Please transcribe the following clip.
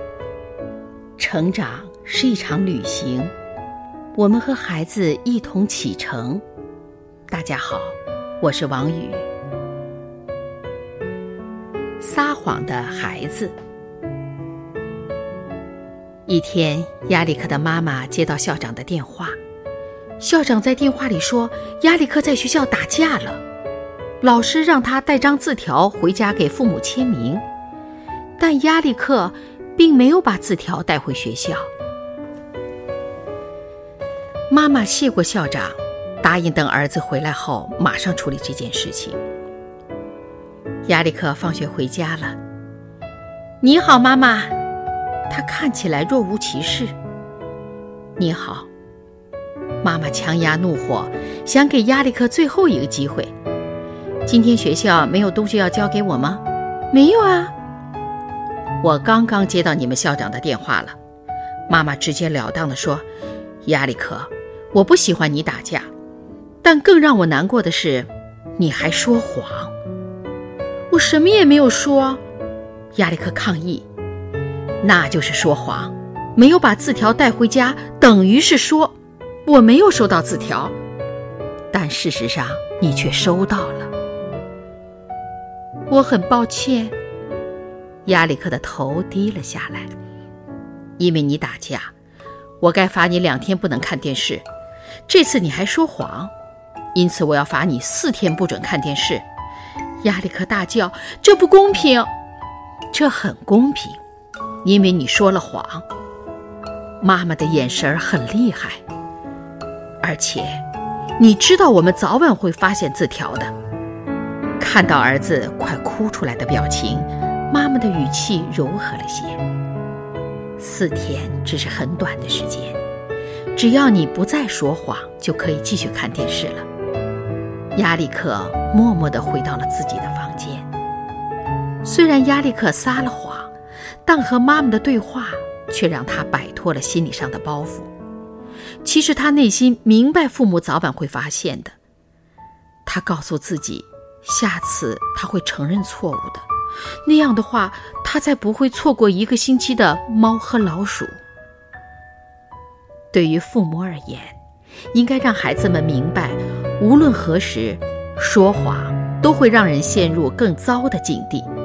成长是一场旅行，我们和孩子一同启程。大家好，我是王宇。撒谎的孩子。一天，亚历克的妈妈接到校长的电话，校长在电话里说，亚历克在学校打架了，老师让他带张字条回家给父母签名，但亚历克并没有把字条带回学校。妈妈谢过校长，答应等儿子回来后马上处理这件事情。亚历克放学回家了。你好，妈妈。他看起来若无其事。你好，妈妈强压怒火，想给亚历克最后一个机会。今天学校没有东西要交给我吗？没有啊。我刚刚接到你们校长的电话了。妈妈直截了当地说：“亚历克，我不喜欢你打架，但更让我难过的是，你还说谎。”我什么也没有说，亚历克抗议。那就是说谎，没有把字条带回家，等于是说我没有收到字条。但事实上，你却收到了。我很抱歉。亚历克的头低了下来，因为你打架，我该罚你两天不能看电视。这次你还说谎，因此我要罚你四天不准看电视。亚历克大叫：“这不公平！”这很公平，因为你说了谎。妈妈的眼神很厉害，而且你知道我们早晚会发现字条的。看到儿子快哭出来的表情，妈妈的语气柔和了些。四天只是很短的时间，只要你不再说谎，就可以继续看电视了。亚历克默默地回到了自己的房间。虽然亚历克撒了谎，但和妈妈的对话却让他摆脱了心理上的包袱。其实他内心明白，父母早晚会发现的。他告诉自己，下次他会承认错误的。那样的话，他才不会错过一个星期的猫和老鼠。对于父母而言，应该让孩子们明白。无论何时，说谎都会让人陷入更糟的境地，